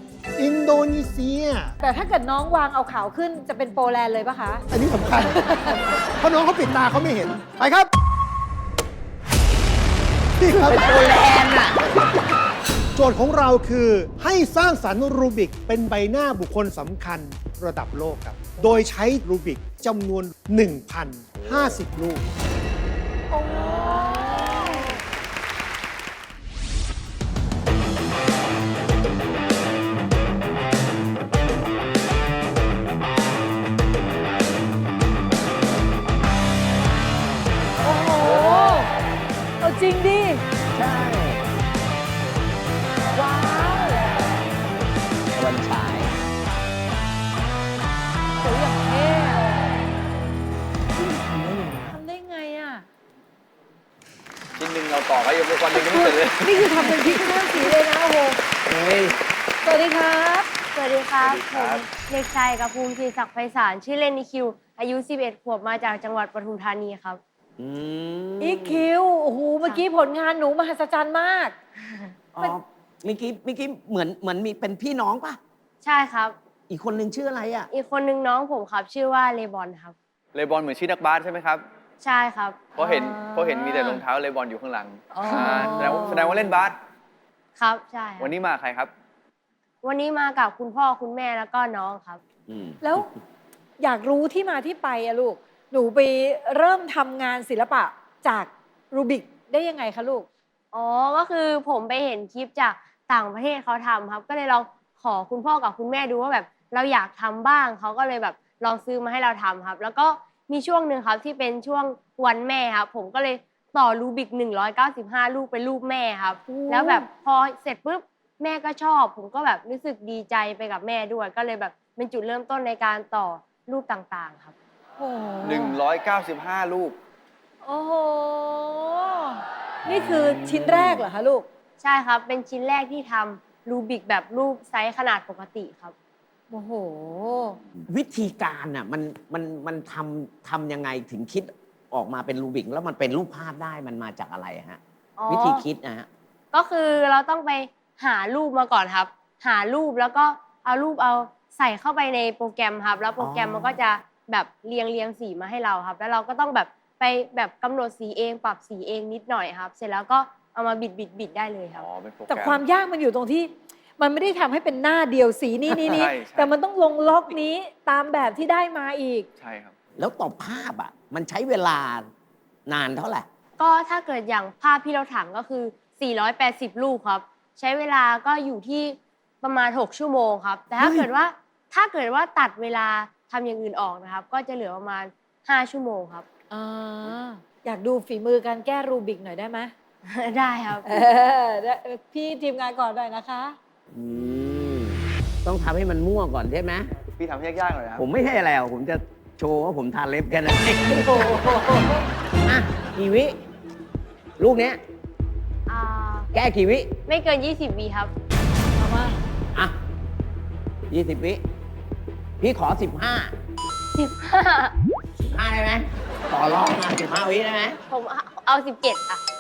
อินโดนีเซีย แต่ถ้าเกิดน้องวางเอาขาวขึ้นจะเป็นโปแลนด์เลยปะคะ อันนี้สำคัญ เพราะน้องเขาปิดตาเขาไม่เห็น ไปครับพี่ครับ เป็นโปแลนด์อะ โจทย์ของเราคือให้สร้างสรรค์รูบิกเป็นใบหน้าบุคคลสำคัญระดับโลกครับ โดยใช้รูบิกจำนวน 1,050 ลูก โต่อก็ยังวันหนึ่งยังไม่เสร็จเลยนี่คือทำเป็นพริกข้างสีเลยนะโอ้โหเฮ้ย สวัสดีครับ สวัสดีครับ สวัสดีครับผมเด็กชายกับภูมิศรีศักดิ์ไพศาลชื่อเล่นนิคิว อายุ 11 ขวบมาจากจังหวัดปทุมธานีครับ อืมอีคิวโอ้โหเมื่อกี้ผลงานหนูมหัศจรรย์มาก อ๋อเมื่อกี้เมื่อกี้เหมือนเหมือนมีเป็นพี่น้องป่ะ ใช่ครับ อีกคนนึงชื่ออะไรอะ อีกคนนึงน้องผมครับ ชื่อว่าเลบอนครับ เลบอนเหมือนชื่อนักบาสใช่ไหมครับ ใช่ครับ เพราะเห็นอ่าเพราะเห็นมีแต่รองเท้าเลบอนอยู่ข้างหลังอ๋ออ่าแสดงว่าแสดงว่าเล่นบาสครับใช่ครับวันนี้มาใครครับ วันนี้มากับคุณพ่อคุณแม่แล้วก็น้องครับ อืมแล้วอยากรู้ที่มาที่ไปอะลูก หนูไปเริ่มทำงานศิลปะจากรูบิกได้ยังไงคะลูก อ๋อ ก็คือผมไปเห็นคลิปจากต่างประเทศเขาทำครับ ก็เลยลองขอคุณพ่อกับคุณแม่ดูว่าแบบ เราอยากทำบ้างเขาก็เลยแบบลองซื้อมาให้เราทำครับ แล้วก็ มีช่วงหนึ่งครับที่เป็นช่วงวันแม่ครับผมก็เลยต่อรูบิก 195 ลูกเป็นรูปแม่ครับโอ้แล้วแบบพอเสร็จปุ๊บแม่ก็ชอบ ผมก็แบบรู้สึกดีใจไปกับแม่ด้วย ก็เลยแบบเป็นจุดเริ่มต้นในการต่อรูปต่างๆครับ โอ้โห195 ลูก โอ้โห นี่คือชิ้นแรกเหรอคะลูก ใช่ครับ เป็นชิ้นแรกที่ทำรูบิกแบบรูปไซส์ขนาดปกติครับ โอ้โห วิธีการอะมันมันมันทำทำยังไงถึงคิดออกมาเป็นรูบิกแล้วมันเป็นรูปภาพได้มันมาจากอะไรอะฮะ อ๋อวิธีคิดนะฮะก็คือเราต้องไปหารูปมาก่อนครับ หารูปแล้วก็เอารูปเอาใส่เข้าไปในโปรแกรมครับ แล้วโปรแกรมอ๋อมันก็จะแบบเรียงเรียงสีมาให้เราครับ แล้วเราก็ต้องแบบไปแบบกำหนดสีเองปรับสีเองนิดหน่อยครับ เสร็จแล้วก็เอามาบิดบิดบิดได้เลยครับ อ๋อเป็นโปรแกรมแต่ความยากมันอยู่ตรงที่ มันไม่ได้ทำให้เป็นหน้าเดียวสีนี้นี่นี่ใช่ใช่แต่มันต้องลงล็อกนี้ตามแบบที่ได้มาอีก ใช่ครับ แล้วต่อภาพอะ มันใช้เวลานานเท่าไหร่ ก็ถ้าเกิดอย่างภาพที่เราถามก็คือ 480 ลูกครับ ใช้เวลาก็อยู่ที่ประมาณ 6 ชั่วโมงครับ แต่ถ้าเฮ้ยเกิดว่าถ้าเกิดว่าตัดเวลาทำอย่างอื่นออกนะครับ ก็จะเหลือประมาณ 5 ชั่วโมงครับอ่าอยากดูฝีมือการแก้รูบิกหน่อยได้ไหมได้ครับเออได้เออพี่ทีมงานก่อนหน่อยนะคะ อืมต้องทำให้มันมั่วก่อนใช่ไหมพี่ทำให้ยากๆหน่อยนะครับผมไม่ใช่อะไรหรอกผมจะโชว์ว่าผมทาเล็บกันนะโอ้โหอะกี่วิ ลูกเนี้ย อ่าแก้กี่วิ ไม่เกิน 20วีครับเอามาอะยี่สิบวิ พี่ขอสิบห้า15สิบห้าได้ไหมต่อรองมาสิบห้าวิได้ไหมผมเอา 17 อะ